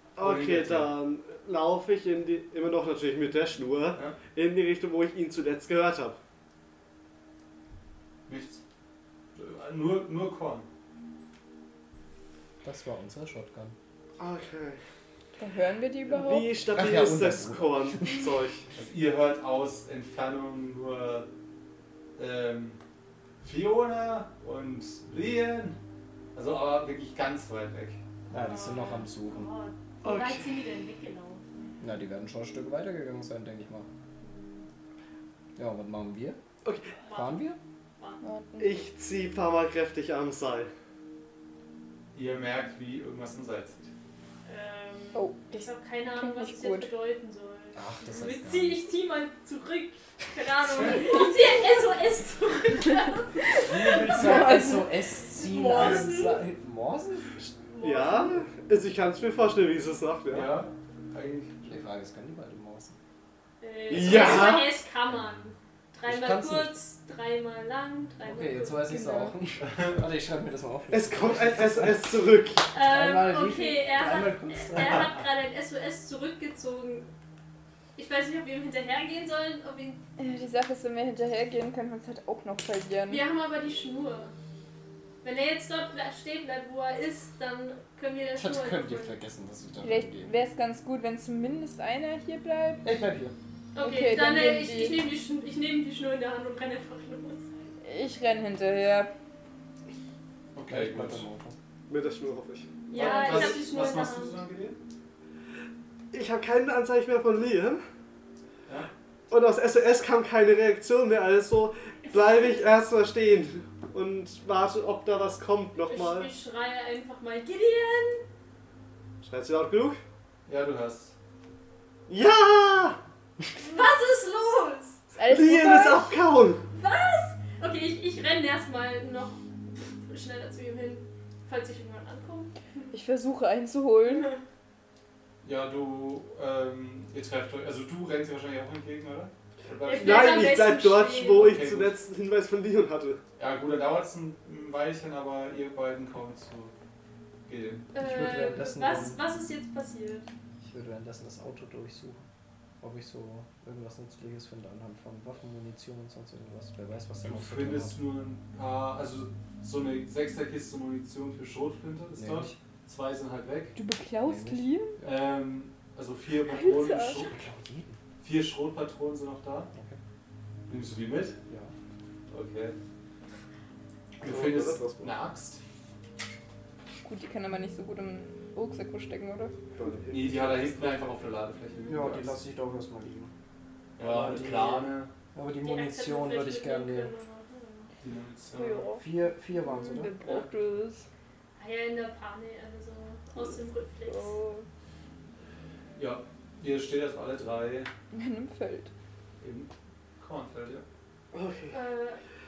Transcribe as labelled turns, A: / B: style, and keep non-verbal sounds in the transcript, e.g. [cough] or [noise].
A: okay, dann laufe ich in die, immer noch natürlich mit der Schnur
B: Ja.
A: in die Richtung, wo ich ihn zuletzt gehört habe.
B: Nichts. Nur, nur Korn.
C: Das war unsere Shotgun.
A: Okay.
D: Hören wir die überhaupt?
A: Wie stabil
C: Ach ja,
A: ist
C: unser
A: das Kornzeug?
B: Also ihr hört aus Entfernung nur ähm, Fiona und Lien. Also aber wirklich ganz weit weg.
C: Ja, die sind noch am Suchen.
E: Wie
A: Okay.
E: weit sind die denn weggelaufen?
C: Na, die werden schon ein Stück weitergegangen sein, denke ich mal. Ja, und was machen wir?
A: Okay.
C: Fahren wir?
D: Warten.
A: Ich ziehe ein paar Mal kräftig am Seil.
B: Ihr merkt, wie irgendwas im Salz liegt.
E: Ähm,
D: Oh,
E: ich
D: das
E: habe keine Ahnung,
D: klingt
E: was
D: nicht
E: das jetzt
D: gut.
E: bedeuten soll.
C: Ach, das heißt
E: Ich
C: gar
E: zieh,
C: nichts.
E: ich zieh mal zurück.
C: [laughs]
E: Keine Ahnung. Ich ziehe SOS zurück.
C: [laughs] So SOS ziehen als
E: Morsen?
C: Sa- Morsen?
A: Ja, also ich kann es mir vorstellen, wie es das sagt, ja.
B: Ja, eigentlich.
C: Die Frage ist, können die beide Morsen?
E: Äh,
A: Ja.
E: SOS kann man.
C: Ich
E: Dreimal
C: kann's
E: kurz, dreimal lang, dreimal
C: Okay, jetzt
E: kurz.
C: weiß ich es
E: genau.
C: auch. [laughs] Warte, ich schreibe mir das mal auf.
A: Es kommt ein SS zurück.
E: Ähm,
C: Dreimal wie viel?
E: okay, er hat,
C: Dreimal Kunst.
E: er
C: [laughs]
E: hat gerade ein SOS zurückgezogen. Ich weiß nicht, ob wir ihm hinterhergehen sollen. Ob ihn,
D: Äh, Die Sache ist, wenn wir hinterhergehen, können wir uns halt auch noch verlieren.
E: wir haben aber die Schnur. Wenn er jetzt dort ble- stehen bleibt, wo er ist, dann können wir der Schnur
C: Das könnt ihr
E: entkommen.
C: vergessen, dass ich da
D: Vielleicht
C: rumgehe.
D: wäre es ganz gut, wenn zumindest einer hier bleibt.
C: Ich bleib hier.
E: Okay,
D: Okay,
E: dann,
D: dann
E: äh,
D: nehmen
E: ich,
D: die-
E: ich nehme die, Schn- ich nehm die Schnur in der Hand und renne einfach los.
D: Ich renn hinterher.
C: Ja,
B: Okay,
C: ich bleib
B: gut.
C: am Auto.
A: Mit der Schnur, hoffe ich.
E: Ja, ich habe die
B: was,
E: Schnur
B: was
E: in der
B: machst du so
E: Hand.
B: angegeben?
A: Ich habe keinen Anzeichen mehr von Liam.
B: Ja.
A: Und aus SOS kam keine Reaktion mehr, also bleibe ich erstmal stehen und warte, ob da was kommt nochmal.
E: Ich, ich schreie einfach mal Gideon!
A: Schreit sie laut genug?
B: Ja, du hörst.
A: Ja!
E: Was ist los?
D: Ist alles
A: Liam
D: super?
A: ist abgehauen!
E: Okay, ich, ich renne erstmal noch schneller zu ihm hin, falls ich irgendwann ankomme.
D: Ich versuche einzuholen.
B: Ja, du, ähm, ihr trefft euch. Also du rennst ihr wahrscheinlich auch entgegen, oder? Oder bleibst du-
E: Ja.
A: Nein,
E: am
A: ich bleib
E: besten
A: dort,
E: stehen.
A: wo
B: Okay,
A: ich
B: gut.
A: zuletzt einen Hinweis von Leon hatte.
B: Ja, gut, dann dauert es ein ein Weilchen, aber ihr beiden kommt zu Gideon.
C: würde
E: Äh,
C: währenddessen
E: was,
C: dann-
E: was ist jetzt passiert?
C: Ich würde währenddessen das Auto durchsuchen. Ob ich so irgendwas Nützliches finde anhand von Waffen, Munition und sonst irgendwas. Wer weiß, was da
B: Du
C: noch so drin
B: findest halt nur ein paar, also so eine Sechserkiste Munition für Schrotflinte ist
C: Nehm
B: dort.
C: ich.
B: Zwei sind halt weg.
D: Du beklaust
C: Nee,
D: Liam?
B: Ähm, also vier Patronen,
D: Alter.
B: Schro-
C: Ich glaube jeden.
B: vier Schrotpatronen sind noch da.
C: Okay.
B: Nimmst du die mit?
C: Ja.
B: Okay. Du
A: Ja,
B: findest
A: das war's wohl.
B: eine Axt.
D: Gut, die kann aber nicht so gut im Rucksack verstecken, oder?
B: Nee, die hat er hinten einfach auf der Ladefläche. liegen,
C: Ja, die
B: Axt.
C: lasse ich doch erstmal liegen.
B: Ja, eine
C: Die-
B: Plane.
C: Aber die
E: Die
C: Munition
E: Akzeptanz
C: würde ich
E: vielleicht
C: gerne
E: mitnehmen
C: nehmen.
E: können,
B: Die Munition.
D: Ja.
C: Vier, vier waren es,
E: Mhm.
C: oder?
D: Wer braucht es?
E: aber- Ah ja, in der Panik, also so aus dem Reflex.
D: Oh.
B: Ja, ihr steht jetzt alle drei
D: In einem Feld.
B: im Kornfeld, ja.
A: Okay.